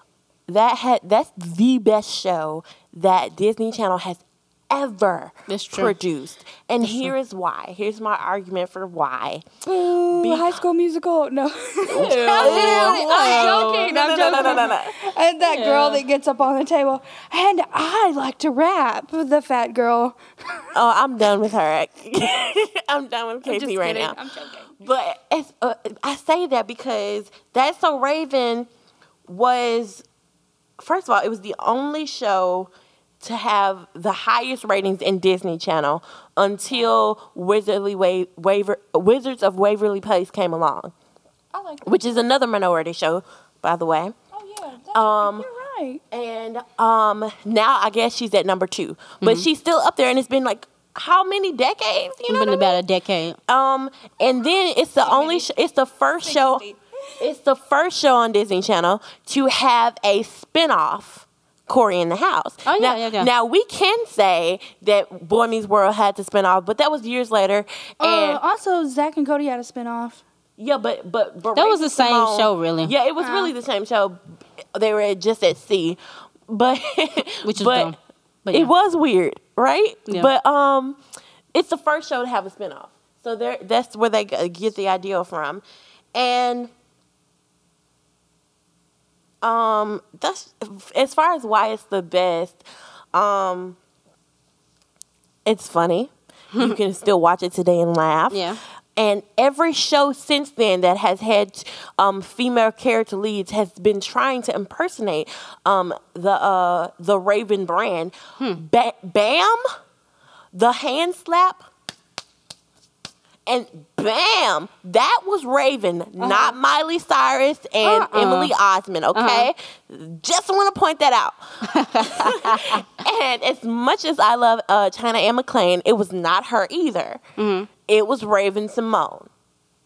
that had that's the best show that Disney Channel has ever That's true. produced, and here is why. Here's my argument for why. Be- High School Musical, no. Oh. I'm joking. No, I'm no, no, no, no, joking. no. And that girl that gets up on the table, and I like to rap. The fat girl. Oh, I'm done with her. I'm done with I'm Casey just right kidding. now. I'm joking. But it's, uh, I say that because That's So Raven was, first of all, it was the only show to have the highest ratings in Disney Channel until Wizardly Wa- Waver- Wizards of Waverly Place came along, I like. which is another minority show, by the way. Oh yeah. That's, Um, you're right. And um, now I guess she's at number 2 but she's still up there, and it's been like how many decades? You It's been know, what I mean? about a decade. Um, and then it's the only sh- it's the first show it's the first show on Disney Channel to have a spin-off Corey in the House. Oh, yeah, now, yeah, yeah. Now we can say that Boy Meets World had to spin off, but that was years later. And Oh, Uh, also, Zach and Cody had a spinoff. yeah, but but, but That was Raven the same Simone- show, really. Uh-huh. Yeah, it was really the same show. They were just at sea, but Which is but dumb. But yeah. it was weird, right? Yeah. But um, it's the first show to have a spinoff, so there that's where they g- get the idea from, and um, that's as far as why it's the best. Um, it's funny. You can still watch it today and laugh. Yeah. And every show since then that has had um, female character leads has been trying to impersonate um, the uh, the Raven brand. Hmm. Ba- Bam, the hand slap, and bam, that was Raven, not Miley Cyrus and Uh-huh. Uh-uh. Uh-huh. Emily Osmond, okay? Just want to point that out. and as much as I love uh, China Ann McClain, it was not her either. Mm-hmm. It was Raven Simone